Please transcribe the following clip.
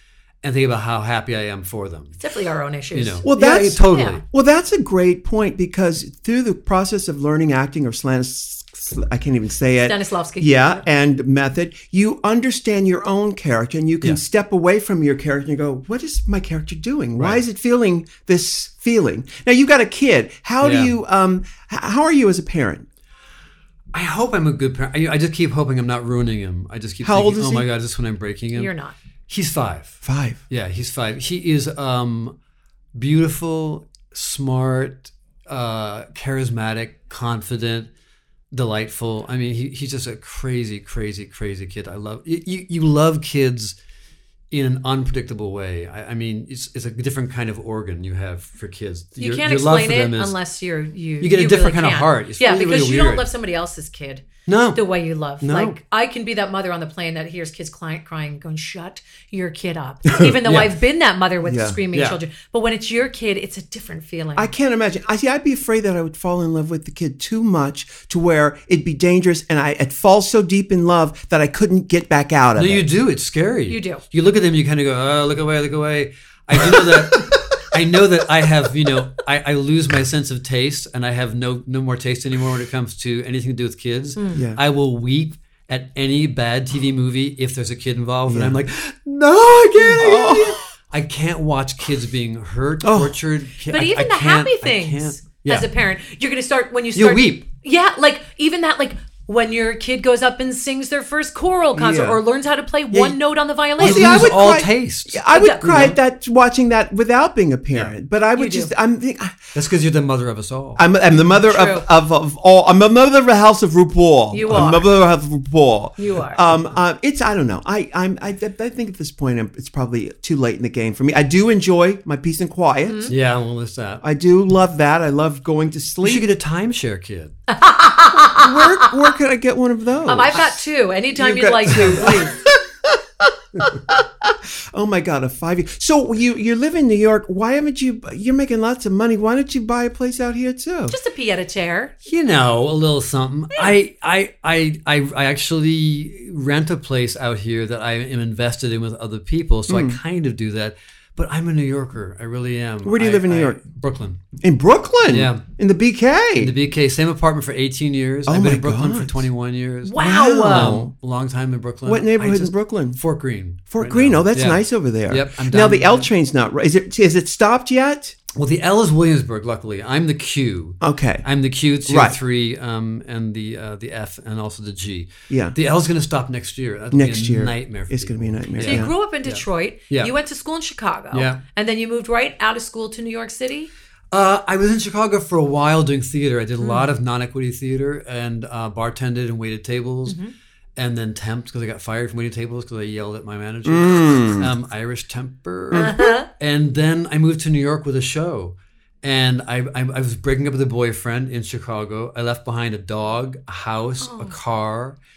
and think about how happy I am for them. It's definitely our own issues. You know, Well, Yeah, that's- totally. yeah. Well, that's a great point because through the process of learning acting or slanis, sl- I can't even say it. Stanislavski. Yeah, and method. You understand your own character and you can Yeah. step away from your character and go, what is my character doing? Why is it feeling this feeling? Now you've got a kid. How do Yeah. you um h- how are you as a parent? I hope I'm a good parent. I, I just keep hoping I'm not ruining him. I just keep How thinking, old is oh he? my god, is this when I'm breaking him? You're not. He's five. Five. Yeah, he's five. He is um, beautiful, smart, uh, charismatic, confident, delightful. I mean, he, he's just a crazy, crazy, crazy kid. I love you. you- You love kids in an unpredictable way. I, I mean, it's, it's a different kind of organ you have for kids. You Your- can't your love explain for it them is- unless you're you. You get a really different kind of can. heart. It's yeah, really, because really you don't weird. love somebody else's kid no the way you love. No. Like I can be that mother on the plane that hears kids cli- crying, going, "Shut your kid up." Even though Yeah. I've been that mother with Yeah. screaming Yeah. children, but when it's your kid, it's a different feeling. I can't imagine. I see. I'd be afraid that I would fall in love with the kid too much to where it'd be dangerous, and I would fall so deep in love that I couldn't get back out of No, it. you do. It's scary. You do. You look at them. You kind of go, oh, look away, look away. I do know that. I know that I have, you know, I, I lose my sense of taste, and I have no no more taste anymore when it comes to anything to do with kids. Hmm. Yeah. I will weep at any bad TV movie if there's a kid involved, and I'm like, no, I can't. I can't. I can't watch kids being hurt, tortured. Ki- but I- even I the can't- happy I can't. things Yeah. as a parent, you're going to start when you You'll start. weep. Yeah, like even that, like when your kid goes up and sings their first choral concert Yeah. or learns how to play one note on the violin. You See, I lose would all cry- taste. I would Yeah. cry at that watching that without being a parent, but I would do. just. I'm. Think, That's because you're the mother of us all. I'm, I'm the mother of, True. of, of all. I'm the mother of the house of RuPaul. You I'm the are. mother of RuPaul. You are. Um, uh, it's I don't know. I I'm I, I think at this point I'm, it's probably too late in the game for me. I do enjoy my peace and quiet. Mm-hmm. yeah, well, that's that. I do love that. I love going to we should sleep. get a timeshare kid. where where could I get one of those? Um, I've got two. Anytime You've you'd got like two. to, please. oh my god, a five year. So you you live in New York. Why haven't you? You're making lots of money. Why don't you buy a place out here too? Just a pied a terre. you know a little something I, I i i i actually rent a place out here that i am invested in with other people so Hmm. i kind of do that but i'm a new yorker i really am Where do you I- live in New I- York? brooklyn in Brooklyn. Yeah. In the BK. the bk same apartment for 18 years Oh i've been my in brooklyn God. for 21 years Wow. Wow. long time in brooklyn what neighborhood I in just- Brooklyn? fort green Fort right Greene. now. Oh, that's Yeah. nice over there. Yep, I'm now down the there. L train's not right. Is it? Is it stopped yet? Well, the L is Williamsburg. Luckily, I'm the Q. Okay. I'm the Q two Right. three um, and the uh, the F and also the G. Yeah. The L is going to stop next year. That'll Next be a year. nightmare. For It's going to be a nightmare. So you yeah. grew up in Detroit. Yeah. You went to school in Chicago. Yeah. And then you moved right out of school to New York City. Uh, I was in Chicago for a while doing theater. I did a Hmm. lot of non-equity theater and uh, bartended and waited tables, Mm-hmm. and then temped because I got fired from waiting tables because I yelled at my manager. Um, Irish temper. Uh-huh. And then I moved to New York with a show, and I, I I was breaking up with a boyfriend in Chicago. I left behind a dog, a house, Oh. a car,